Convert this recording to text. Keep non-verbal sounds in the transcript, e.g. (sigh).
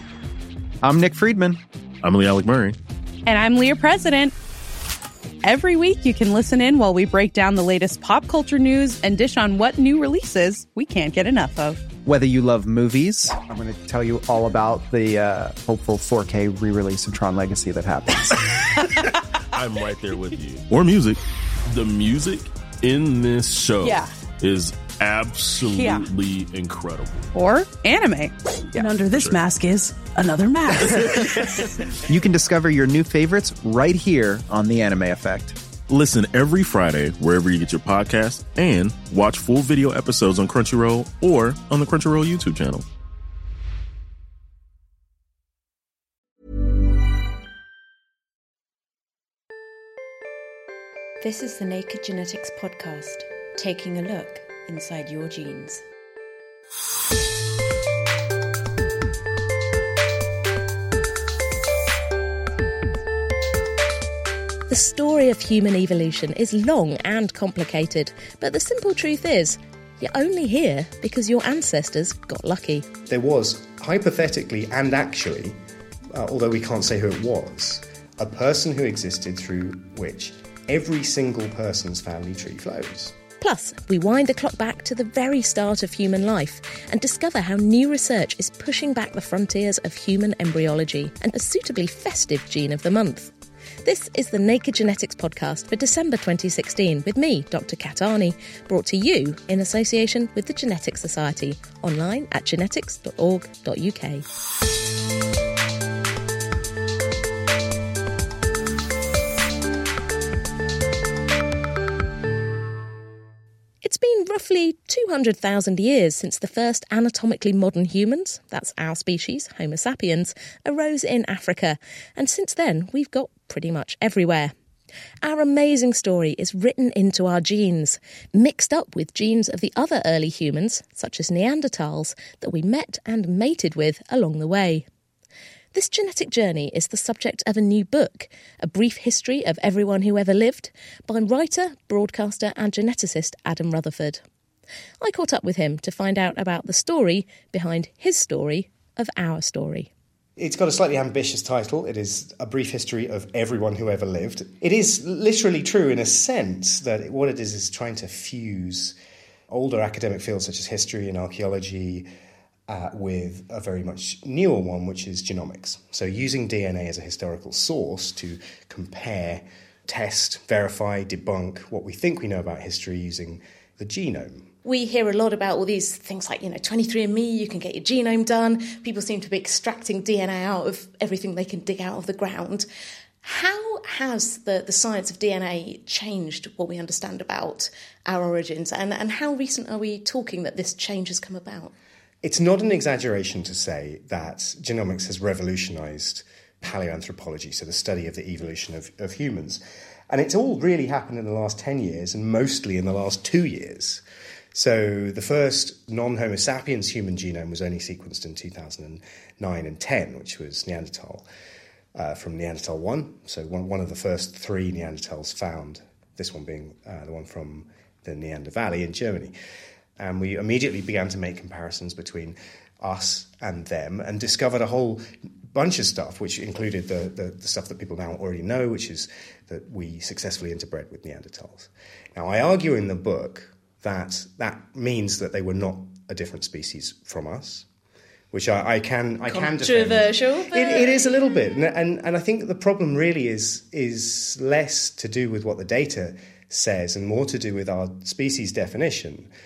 I'm Nick Friedman. I'm Lee Alec Murray. And I'm Leah President. Every week, you can listen in while we break down the latest pop culture news and dish on what new releases we can't get enough of. Whether you love movies, I'm going to tell you all about the uh, hopeful 4K re release of Tron Legacy that happens. (laughs) I'm right there with you. Or music. The music in this show Yeah. is absolutely incredible. Or anime. and under this mask is another mask. (laughs) you can discover your new favorites right here on The Anime Effect. Listen every Friday wherever you get your podcast and watch full video episodes on Crunchyroll or on the Crunchyroll YouTube channel. This is the Naked Genetics Podcast, taking a look inside your genes. The story of human evolution is long and complicated, but the simple truth is, you're only here because your ancestors got lucky. There was, hypothetically and actually, uh, although we can't say who it was, a person who existed through which every single person's family tree flows. Plus, we wind the clock back to the very start of human life and discover how new research is pushing back the frontiers of human embryology and a suitably festive gene of the month. This is the Naked Genetics podcast for December 2016 with me, Dr. Kat Arney, brought to you in association with the Genetics Society, online at genetics.org.uk. roughly 200,000 years since the first anatomically modern humans, that's our species, Homo sapiens, arose in Africa, and since then we've got pretty much everywhere. Our amazing story is written into our genes, mixed up with genes of the other early humans, such as Neanderthals, that we met and mated with along the way. This genetic journey is the subject of a new book, A Brief History of Everyone Who Ever Lived, by writer, broadcaster, and geneticist Adam Rutherford. I caught up with him to find out about the story behind his story of our story. It's got a slightly ambitious title. It is A Brief History of Everyone Who Ever Lived. It is literally true in a sense that what it is is trying to fuse older academic fields such as history and archaeology uh, with a very much newer one, which is genomics. So, using DNA as a historical source to compare, test, verify, debunk what we think we know about history using the genome. We hear a lot about all these things like, you know, 23andMe, you can get your genome done. People seem to be extracting DNA out of everything they can dig out of the ground. How has the, the science of DNA changed what we understand about our origins? And, and how recent are we talking that this change has come about? It's not an exaggeration to say that genomics has revolutionized paleoanthropology, so the study of the evolution of, of humans. And it's all really happened in the last 10 years and mostly in the last two years. So the first non Homo sapiens human genome was only sequenced in 2009 and 10, which was Neanderthal, uh, from Neanderthal 1. So one, one of the first three Neanderthals found, this one being uh, the one from the Neander Valley in Germany. And we immediately began to make comparisons between us and them and discovered a whole bunch of stuff, which included the, the, the, stuff that people now already know, which is that we successfully interbred with Neanderthals. Now, I argue in the book that that means that they were not a different species from us, which I, I can I can. Controversial, It, it is a little bit, and, and and I think the problem really is is less to do with what the data says and more to do with our species definition.